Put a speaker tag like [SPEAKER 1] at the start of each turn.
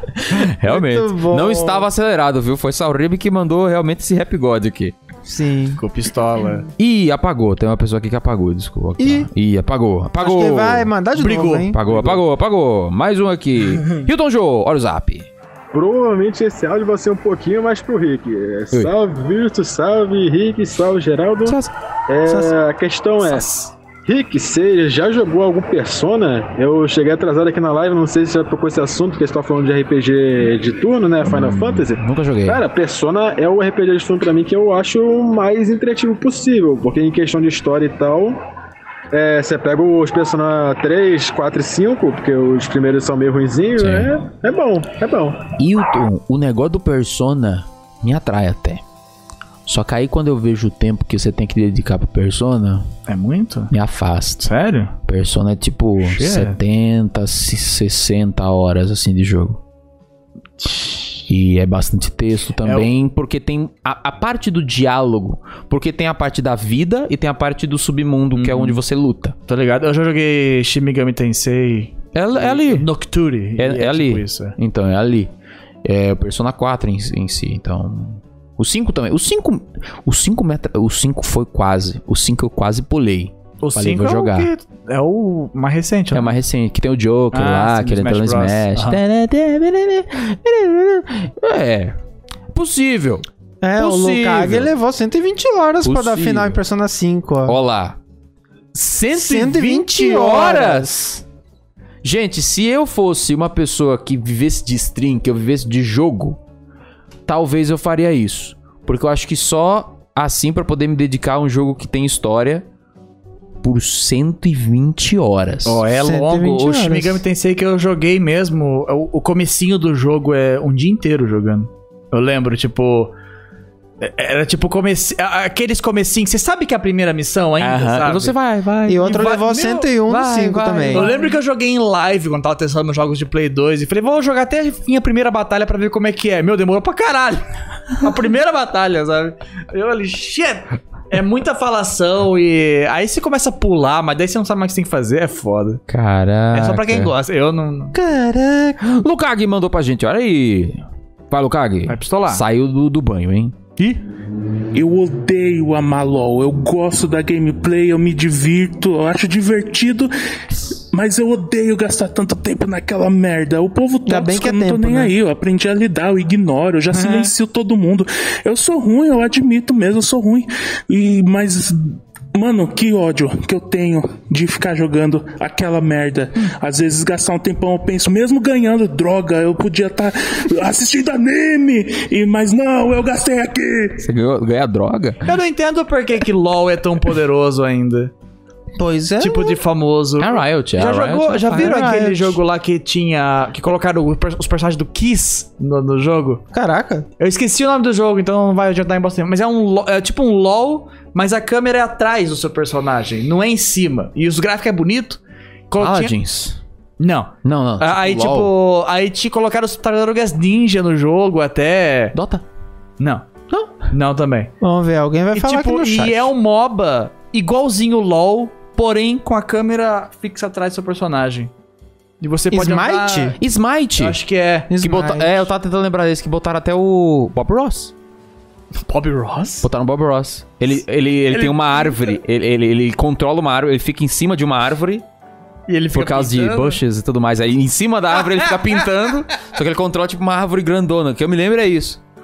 [SPEAKER 1] Realmente.
[SPEAKER 2] Muito bom.
[SPEAKER 1] Não estava acelerado, viu? Foi Saurib que mandou realmente esse rap god aqui.
[SPEAKER 2] Sim.
[SPEAKER 3] Ficou pistola.
[SPEAKER 1] Ih, apagou. Tem uma pessoa aqui que apagou, desculpa.
[SPEAKER 2] Ih.
[SPEAKER 1] Ih, apagou. Apagou.
[SPEAKER 2] Acho que vai mandar de
[SPEAKER 3] Brigou.
[SPEAKER 2] novo, hein?
[SPEAKER 1] Apagou, apagou, apagou. Mais um aqui. Hilton Joe, olha o zap.
[SPEAKER 4] Provavelmente esse áudio vai ser um pouquinho mais pro Rick. É, Salve, Virtus, salve, Rick, salve, Geraldo.
[SPEAKER 2] Sas-
[SPEAKER 4] É,
[SPEAKER 2] sas-
[SPEAKER 4] a questão é, Rick, você já jogou algum Persona? Eu cheguei atrasado aqui na live, não sei se você já tocou esse assunto, porque você tá falando de RPG de turno, né? Final Fantasy.
[SPEAKER 1] Nunca joguei.
[SPEAKER 4] Cara, Persona é o RPG de turno pra mim que eu acho o mais interativo possível, porque em questão de história e tal, é, você pega os Persona 3, 4 e 5, porque os primeiros são meio ruinzinhos,
[SPEAKER 1] Sim.
[SPEAKER 4] é, é bom, é bom.
[SPEAKER 1] Hilton, o negócio do Persona me atrai até. Só que aí quando eu vejo o tempo que você tem que dedicar pro Persona,
[SPEAKER 3] É muito?
[SPEAKER 1] me afasta.
[SPEAKER 3] Sério?
[SPEAKER 1] Persona é tipo
[SPEAKER 3] Che.
[SPEAKER 1] 70, se- 60 horas assim de jogo. E é bastante texto também, porque tem a, a parte do diálogo, porque tem a parte da vida e tem a parte do submundo, que é onde você luta.
[SPEAKER 3] Tá ligado? Eu já joguei Shimigami Tensei.
[SPEAKER 1] É, é ali.
[SPEAKER 3] Nocturne.
[SPEAKER 1] É-
[SPEAKER 3] e
[SPEAKER 1] é ali.
[SPEAKER 3] tipo isso, é.
[SPEAKER 1] Então, é ali. É o Persona 4 em, em si, então. O 5 também. O 5. O 5 metra, O 5 foi quase. O 5 eu quase pulei.
[SPEAKER 3] O
[SPEAKER 1] Falei,
[SPEAKER 3] 5
[SPEAKER 1] vou
[SPEAKER 3] é o
[SPEAKER 1] jogar.
[SPEAKER 3] que- é o mais recente, né?
[SPEAKER 1] É mais recente, que tem o Joker
[SPEAKER 3] Ah,
[SPEAKER 1] lá,
[SPEAKER 3] sim,
[SPEAKER 1] que ele
[SPEAKER 3] Smash
[SPEAKER 1] entrou no
[SPEAKER 3] Bros.
[SPEAKER 1] Smash. É. Possível.
[SPEAKER 2] É,
[SPEAKER 1] Possível.
[SPEAKER 2] o Lukag levou 120 horas pra dar
[SPEAKER 1] Possível.
[SPEAKER 2] final em Persona 5, ó.
[SPEAKER 1] Ó lá.
[SPEAKER 2] 120
[SPEAKER 1] 120 horas! Gente, se eu fosse uma pessoa que vivesse de stream, que eu vivesse de jogo, talvez eu faria isso. Porque eu acho que só assim pra poder me dedicar a um jogo que tem história por 120 horas.
[SPEAKER 3] Ó, é
[SPEAKER 2] 120
[SPEAKER 3] longo. O
[SPEAKER 2] horas.
[SPEAKER 3] Shimigami Tensei que eu joguei mesmo, é o, o comecinho do jogo é um dia inteiro jogando. Eu lembro, tipo... é- Era tipo comeci... a- aqueles comecinhos. Você sabe que é a primeira missão ainda,
[SPEAKER 1] Aham.
[SPEAKER 3] sabe?
[SPEAKER 1] Você vai, vai.
[SPEAKER 2] E outro
[SPEAKER 3] vai-
[SPEAKER 2] levou
[SPEAKER 3] meu,
[SPEAKER 2] 101 no
[SPEAKER 1] vai,
[SPEAKER 2] 5
[SPEAKER 1] vai,
[SPEAKER 2] também.
[SPEAKER 3] Eu lembro que eu joguei em live quando tava testando meus jogos de Play 2 e falei, vou jogar até a minha primeira batalha pra ver como é que é. Meu, demorou pra caralho. A primeira batalha, sabe? Eu falei, shit! É muita falação e. Aí você começa a pular, mas daí você não sabe mais o que você tem que fazer, é foda.
[SPEAKER 1] Caraca.
[SPEAKER 3] É só pra quem gosta. Eu não.
[SPEAKER 2] Caraca.
[SPEAKER 1] Lukag mandou pra gente, olha aí. Vai, Lukag.
[SPEAKER 3] Vai pistolar.
[SPEAKER 1] Saiu do, do banho, hein?
[SPEAKER 5] Eu odeio a Malol, eu gosto da gameplay, eu me divirto, eu acho divertido, mas eu odeio gastar tanto tempo naquela merda. O povo
[SPEAKER 2] Ainda
[SPEAKER 5] tóxico,
[SPEAKER 2] bem que é
[SPEAKER 5] eu não tô
[SPEAKER 2] tempo,
[SPEAKER 5] nem
[SPEAKER 2] né? É.
[SPEAKER 5] aí, eu aprendi a lidar, eu ignoro, eu já silencio todo mundo. Eu sou ruim, eu admito mesmo, eu sou ruim. E mas Mano, que ódio que eu tenho de ficar jogando aquela merda. Às vezes gastar um tempão, eu penso, mesmo ganhando droga, eu podia estar assistindo anime. E, mas não, eu gastei aqui.
[SPEAKER 1] Você ganhou, ganha droga?
[SPEAKER 3] Eu não entendo por que, que LOL é tão poderoso ainda.
[SPEAKER 2] Pois é.
[SPEAKER 3] Tipo de famoso.
[SPEAKER 1] É a Riot, é
[SPEAKER 3] Já
[SPEAKER 1] a Riot,
[SPEAKER 3] jogou?
[SPEAKER 1] né?
[SPEAKER 3] Já viram
[SPEAKER 2] É a
[SPEAKER 3] aquele
[SPEAKER 2] Riot.
[SPEAKER 3] jogo lá que tinha. que colocaram o per- os personagens do Kiss no- no jogo?
[SPEAKER 2] Caraca.
[SPEAKER 3] Eu esqueci o nome do jogo, então não vai adiantar em bosta nenhuma. Mas é um lo- é tipo um LOL, mas a câmera é atrás do seu personagem, não é em cima. E os gráficos é bonito. Colo- tinha-
[SPEAKER 1] Paladins?
[SPEAKER 3] Não.
[SPEAKER 1] Não, não.
[SPEAKER 3] aí,
[SPEAKER 1] Ah, LOL.
[SPEAKER 3] tipo, aí te colocaram os tartarugas ninja no jogo até.
[SPEAKER 1] Dota?
[SPEAKER 3] Não. Não? Não também.
[SPEAKER 2] Vamos ver, alguém vai
[SPEAKER 3] E,
[SPEAKER 2] falar aqui
[SPEAKER 3] tipo,
[SPEAKER 2] no chat.
[SPEAKER 3] e é um MOBA igualzinho o LOL, porém com a câmera fixa atrás do seu personagem. E você pode.
[SPEAKER 2] Smite?
[SPEAKER 3] andar-
[SPEAKER 1] Smite?
[SPEAKER 3] Eu acho que é.
[SPEAKER 1] Que bota-
[SPEAKER 2] Smite.
[SPEAKER 1] É, eu tava tentando lembrar desse que botaram até o Bob Ross.
[SPEAKER 5] Bob Ross?
[SPEAKER 1] Botaram Bob Ross. Ele, ele, ele, tem uma árvore. Ele, ele, ele controla uma árvore. Ele fica em cima de uma árvore.
[SPEAKER 5] E ele fica
[SPEAKER 1] Por causa de
[SPEAKER 5] pintando?
[SPEAKER 1] bushes e tudo mais. Aí em cima da árvore ele fica pintando. só que ele controla tipo uma árvore grandona. Que eu me lembro é isso.